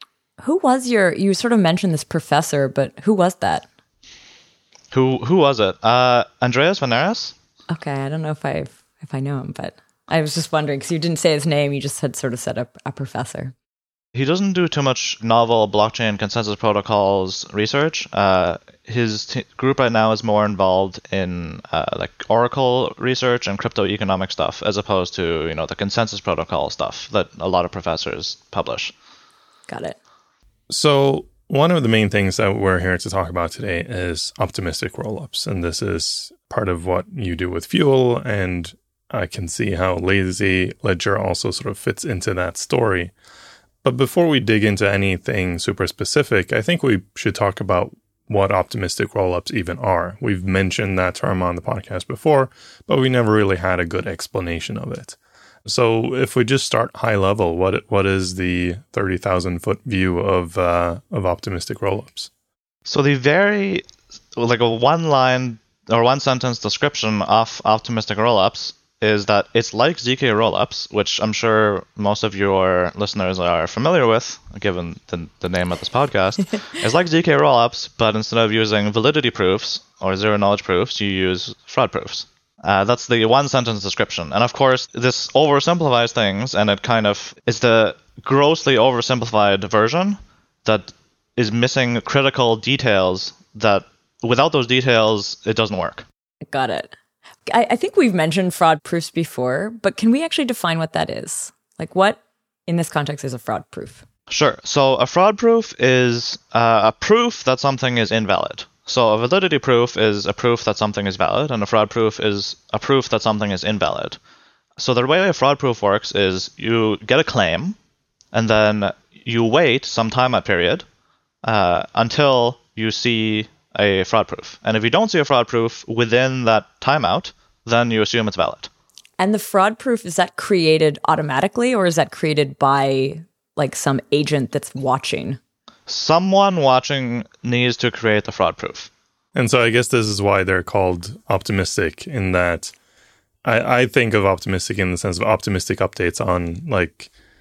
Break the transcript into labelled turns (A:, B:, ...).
A: Who was your? You sort of mentioned this professor, but who was that?
B: Who who was it? Uh, Andreas Veneris.
A: Okay, I don't know if I if I know him, but I was just wondering because you didn't say his name. You just had sort of said a, a professor.
B: He doesn't do too much novel blockchain consensus protocols research. Uh, his t- group right now is more involved in uh, like Oracle research and crypto economic stuff, as opposed to you know the consensus protocol stuff that a lot of professors publish.
A: Got it.
C: So one of the main things that we're here to talk about today is optimistic rollups. And this is part of what you do with Fuel. And I can see how Lazy Ledger also sort of fits into that story. But before we dig into anything super specific, I think we should talk about what optimistic rollups even are. We've mentioned that term on the podcast before, but we never really had a good explanation of it. So if we just start high level, what what is the thirty thousand foot view of uh, of optimistic rollups?
B: So the very like a one line or one sentence description of optimistic rollups is that it's like ZK rollups, which I'm sure most of your listeners are familiar with, given the, the name of this podcast. it's like ZK rollups, but instead of using validity proofs or zero knowledge proofs, you use fraud proofs. Uh, that's the one sentence description. And of course, this oversimplifies things, and it kind of is the grossly oversimplified version that is missing critical details that without those details, it doesn't work.
A: Got it. I, I think we've mentioned fraud proofs before, but can we actually define what that is? Like, what in this context is a fraud proof?
B: Sure. So, a fraud proof is uh, a proof that something is invalid. So, a validity proof is a proof that something is valid, and a fraud proof is a proof that something is invalid. So, the way a fraud proof works is you get a claim, and then you wait some time period uh, until you see a fraud proof. And if you don't see a fraud proof within that timeout, then you assume it's valid.
A: And the fraud proof is that created automatically or is that created by like some agent that's watching?
B: Someone watching needs to create the fraud proof.
C: And so I guess this is why they're called optimistic in that I, I think of optimistic in the sense of optimistic updates on like